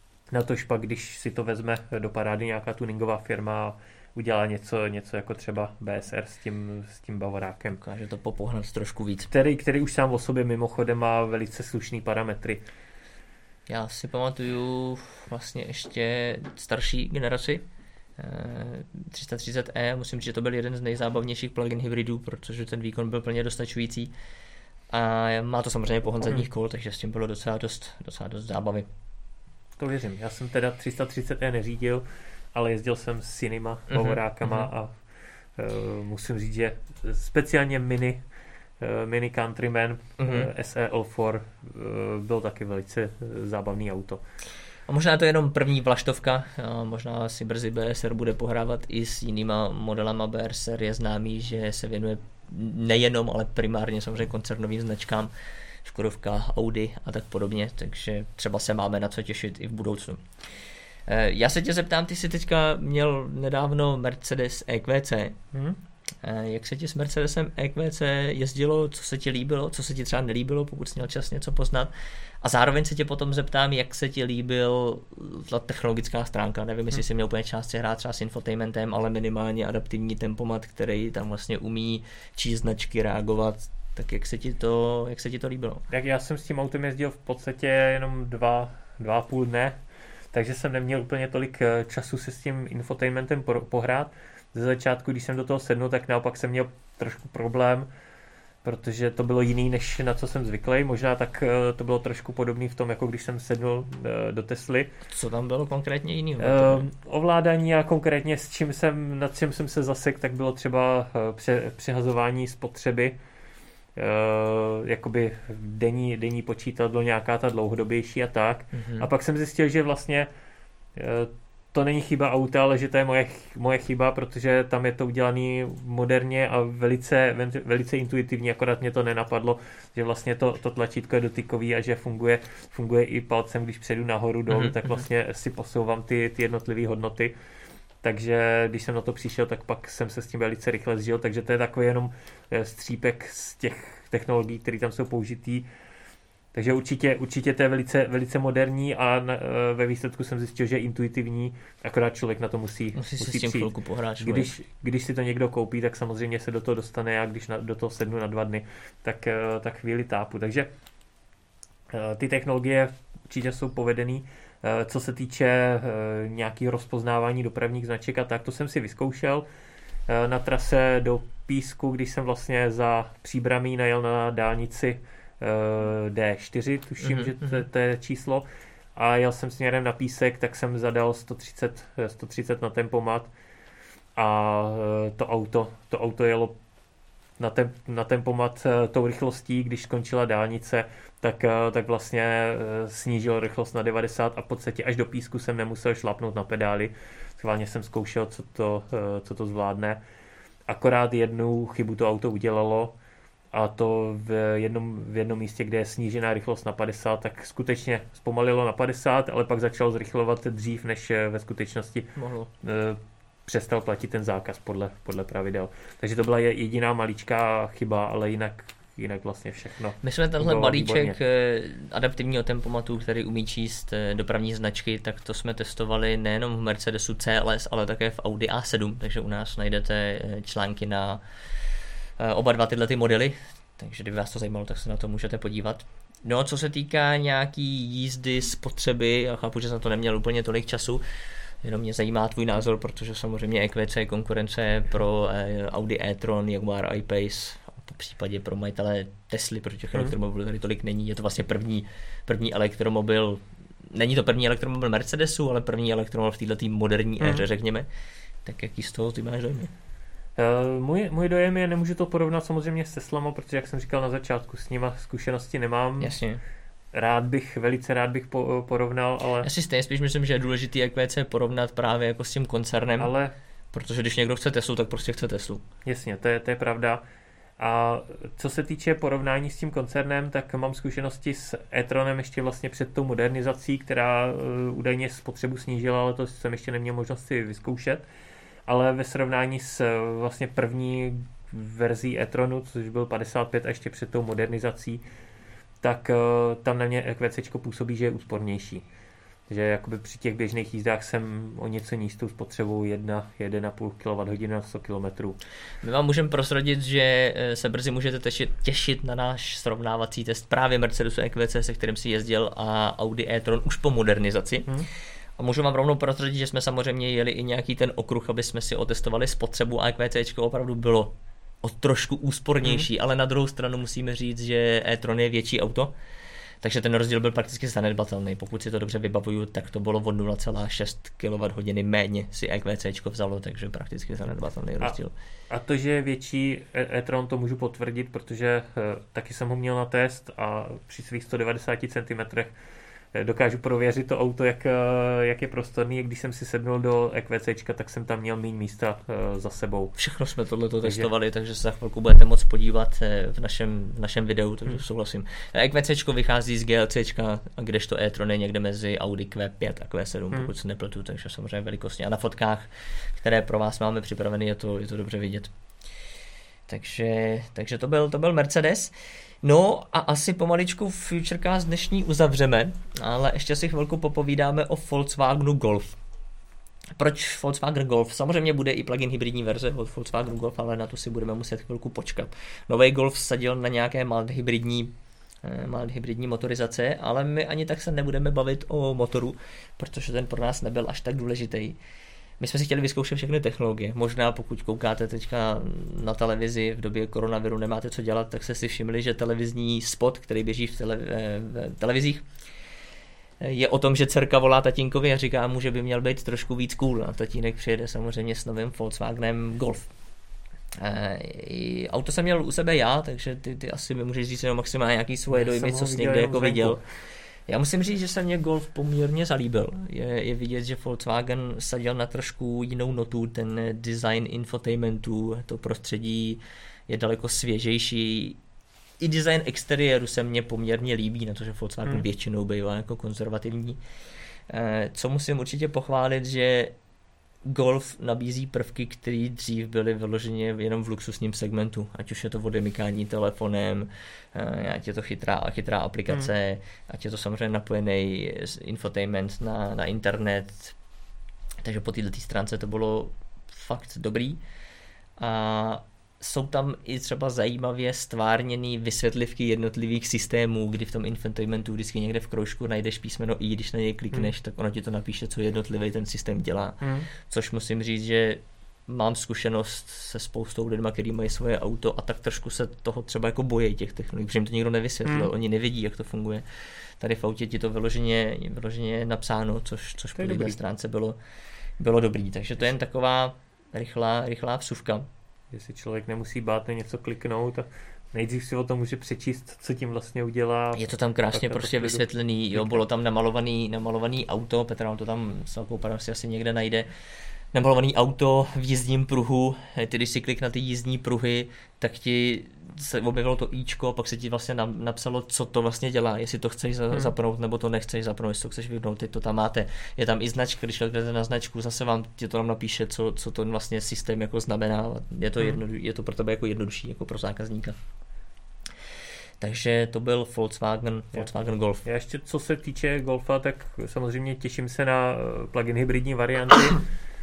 Na tož pak, když si to vezme do parády nějaká tuningová firma a udělá něco, něco jako třeba BSR s tím, s tím Bavorákem. Dokáže to popohnat trošku víc. Který, který už sám o sobě mimochodem má velice slušný parametry. Já si pamatuju vlastně ještě starší generaci, 330e, eh, musím říct, že to byl jeden z nejzábavnějších plug-in hybridů, protože ten výkon byl plně dostačující. A má to samozřejmě pohon zadních kol, takže s tím bylo docela dost, docela dost zábavy. To věřím. Já jsem teda 330e neřídil, ale jezdil jsem s jinýma Bavorákama mm-hmm. a uh, musím říct, že speciálně mini uh, Mini Countryman mm-hmm. SE L4 uh, byl taky velice zábavný auto. A možná to je jenom první vlaštovka, možná si brzy BSR bude pohrávat i s jinýma modelama. BSR je známý, že se věnuje nejenom, ale primárně samozřejmě koncernovým značkám, Škodovka, Audi a tak podobně, takže třeba se máme na co těšit i v budoucnu. Eh, já se tě zeptám, ty jsi teďka měl nedávno Mercedes EQC. Hmm? Jak se ti s Mercedesem EQC jezdilo, co se ti líbilo, co se ti třeba nelíbilo, pokud jsi měl čas něco poznat. A zároveň se tě potom zeptám, jak se ti líbil ta technologická stránka. Nevím, jestli hmm. jsi měl úplně část hrát třeba s infotainmentem, ale minimálně adaptivní tempomat, který tam vlastně umí číst značky, reagovat. Tak jak se ti to, jak se ti to líbilo? Jak já jsem s tím autem jezdil v podstatě jenom dva, dva a půl dne, takže jsem neměl úplně tolik eh, času se s tím infotainmentem pohrát. Ze začátku, když jsem do toho sednul, tak naopak jsem měl trošku problém, protože to bylo jiný, než na co jsem zvyklý. Možná tak eh, to bylo trošku podobný v tom, jako když jsem sednul eh, do Tesly. Co tam bylo konkrétně jiný? Uh, ovládání a konkrétně s čím jsem, nad čím jsem se zasek, tak bylo třeba pře, přehazování spotřeby jakoby denní, denní počítadlo, nějaká ta dlouhodobější a tak. Mm-hmm. A pak jsem zjistil, že vlastně uh, to není chyba auta, ale že to je moje, moje chyba, protože tam je to udělané moderně a velice, velice intuitivně, akorát mě to nenapadlo, že vlastně to, to tlačítko je dotykový a že funguje, funguje i palcem, když přejdu nahoru dolů, mm-hmm. tak mhm. vlastně si posouvám ty, ty jednotlivé hodnoty. Takže když jsem na to přišel, tak pak jsem se s tím velice rychle zžil, takže to je takový jenom eh, střípek z těch technologií, které tam jsou použitý. Takže určitě, určitě to je velice, velice moderní a na, e, ve výsledku jsem zjistil, že je intuitivní, akorát člověk na to musí, musí, musí si s tím chvilku pohrát když, když si to někdo koupí, tak samozřejmě se do toho dostane a když na, do toho sednu na dva dny, tak, e, tak chvíli tápu. Takže ty technologie určitě jsou povedený. Co se týče nějakého rozpoznávání dopravních značek a tak, to jsem si vyzkoušel na trase do Písku, když jsem vlastně za příbramí najel na dálnici Eh, D4, tuším, mm-hmm. že to, mhm. to je číslo. A jel jsem směrem na písek, tak jsem zadal 130, 130 na tempomat a eh, to auto, to auto jelo na, tem, na tempomat eh, tou rychlostí, když skončila dálnice, tak, tak vlastně snížil rychlost na 90 a v podstatě až do písku jsem nemusel šlapnout na pedály. Schválně jsem zkoušel, co to, co to zvládne. Akorát jednu chybu to auto udělalo, a to v jednom, v jednom místě, kde je snížená rychlost na 50, tak skutečně zpomalilo na 50, ale pak začalo zrychlovat dřív, než ve skutečnosti Mohlo. Eh, přestal platit ten zákaz podle, podle pravidel. Takže to byla jediná maličká chyba, ale jinak jinak vlastně všechno. My jsme tenhle balíček výborně. Eh, adaptivního tempomatu, který umí číst eh, dopravní značky, tak to jsme testovali nejenom v Mercedesu CLS, ale také v Audi A7, takže u nás najdete články na Eh, oba dva tyhle ty modely, takže kdyby vás to zajímalo, tak se na to můžete podívat. No, co se týká nějaký jízdy, spotřeby, já chápu, že jsem na to neměl úplně tolik času, jenom mě zajímá tvůj názor, protože samozřejmě EQC je konkurence pro eh, Audi e-tron, Jaguar I-Pace, po případě pro majitele Tesly, pro těch mm. elektromobilů tady tolik není. Je to vlastně první, první elektromobil, není to první elektromobil Mercedesu, ale první elektromobil v této moderní mm. éře, řekněme. Tak jaký z toho ty máš dojmy? Uh, můj, můj dojem je, nemůžu to porovnat samozřejmě s Teslama, protože jak jsem říkal na začátku, s nima zkušenosti nemám. Jasně. Rád bych, velice rád bych po, porovnal, ale... Já si stejně spíš myslím, že je důležitý jak VC porovnat právě jako s tím koncernem. Ale... Protože když někdo chce Teslu, tak prostě chce Teslu. Jasně, to je, to je pravda. A co se týče porovnání s tím koncernem, tak mám zkušenosti s e-tronem ještě vlastně před tou modernizací, která uh, údajně spotřebu snížila, ale to jsem ještě neměl možnost si vyzkoušet ale ve srovnání s eh, vlastně první verzí e-tronu, což byl 55 a ještě před tou modernizací, tak uh, tam na mě EQC působí, že je úspornější. Že jakoby při těch běžných jízdách jsem o něco níž tou spotřebou 1,5 kWh na 100 km. My vám můžeme prosrodit, že eh, se brzy můžete těšit, těšit na náš srovnávací test právě Mercedesu EQC, se kterým si jezdil a Audi e-tron už po modernizaci. Hmm a můžu vám rovnou prozradit, že jsme samozřejmě jeli i nějaký ten okruh, aby jsme si otestovali spotřebu a EQC opravdu bylo o trošku úspornější, mm. ale na druhou stranu musíme říct, že e-tron je větší auto, takže ten rozdíl byl prakticky zanedbatelný. Pokud si to dobře vybavuju, tak to bylo o 0,6 kWh méně si EQC vzalo, takže prakticky zanedbatelný rozdíl. A, a to, že je větší e-tron, to můžu potvrdit, protože uh, taky jsem ho měl na test a při svých 190 cm dokážu prověřit to auto, jak, eh, jak je prostorný. Když jsem si sednul do EQC, tak jsem tam měl méně místa eh, za sebou. Všechno jsme tohle takže... testovali, takže se za chvilku budete moct podívat eh, v našem, v našem videu, takže hmm. souhlasím. EQC vychází z GLC, kdežto e-tron je někde mezi Audi Q5 a Q7, hmm. pokud se nepletu, takže samozřejmě velikostně. A na fotkách, které pro vás máme připraveny, je to, je to dobře vidět. Takže, takže to, byl, to byl Mercedes. No a asi pomaličku Futurecast dnešní uzavřeme, ale ještě si chvilku popovídáme o Volkswagenu Golf. Proč Volkswagen Golf? Samozřejmě bude i plug-in hybridní verze od Volkswagenu Golf, ale na to si budeme muset chvilku počkat. Nový Golf sadil na nějaké mild hybridní eh, mild hybridní motorizace, ale my ani tak se nebudeme bavit o motoru, protože ten pro nás nebyl až tak důležitý. My jsme si chtěli vyzkoušet všechny technologie. Možná pokud koukáte teďka na televizi v době koronaviru, nemáte co dělat, tak se si všimli, že televizní spot, který běží v, tele, eh, v televizích, je o tom, že dcerka volá tatínkovi a říká mu, že by měl být trošku víc cool. A tatínek přijede samozřejmě s novým Volkswagenem Golf. E, auto jsem měl u sebe já, takže ty, ty asi mi můžeš říct jenom maximálně nějaký svoje dojmy, co jsi někde jako viděl. Já musím říct, že se mě Golf poměrně zalíbil. Je, je vidět, že Volkswagen sadil na trošku jinou notu, ten design infotainmentu, to prostředí je daleko svěžejší. I design exteriéru se mně poměrně líbí, na to, že Volkswagen hmm. většinou bývá jako konzervativní. Eh, co musím určitě pochválit, že Golf nabízí prvky, které dřív byly vyloženě jenom v luxusním segmentu, ať už je to odemykání telefonem, eh, ať je to chytrá, chytrá aplikace, hmm. ať je to samozřejmě napojený infotainment na, na internet, takže po této stránce to bylo fakt dobrý. A jsou tam i třeba zajímavě stvárněný vysvětlivky jednotlivých systémů, kdy v tom infotainmentu vždycky někde v kroužku najdeš písmeno I, když na něj klikneš, hmm. tak ono ti to napíše, co jednotlivý ten systém dělá. Hmm. Což musím říct, že mám zkušenost se spoustou lidmi, kteří mají svoje auto a tak trošku se toho třeba jako bojí těch technologií, protože jim to nikdo nevysvětlil, hmm. oni nevidí, jak to funguje. Tady v autě ti to vyloženě, vyloženě napsáno, což, což po té stránce bylo, bylo dobrý. Takže to je jen taková rychlá, rychlá vsuvka že si člověk nemusí bát na něco kliknout a nejdřív si o tom může přečíst, co tím vlastně udělá. Je to tam krásně prostě vysvětlený, jo, bylo tam namalovaný, namalovaný auto, Petra to tam s velkou si asi někde najde, namalovaný auto v jízdním pruhu, ty když si klik na ty jízdní pruhy, tak ti se objevilo to íčko, pak se ti vlastně napsalo, co to vlastně dělá, jestli to chceš hmm. zapnout, nebo to nechceš zapnout, jestli to chceš vypnout, ty to tam máte. Je tam i značka, když kliknete na značku, zase vám ti to tam napíše, co, co to vlastně systém jako znamená. Je to, hmm. jedno, je to pro tebe jako jednodušší, jako pro zákazníka. Takže to byl Volkswagen, Volkswagen Golf. Já ještě co se týče Golfa, tak samozřejmě těším se na eh, plug-in hybridní varianty.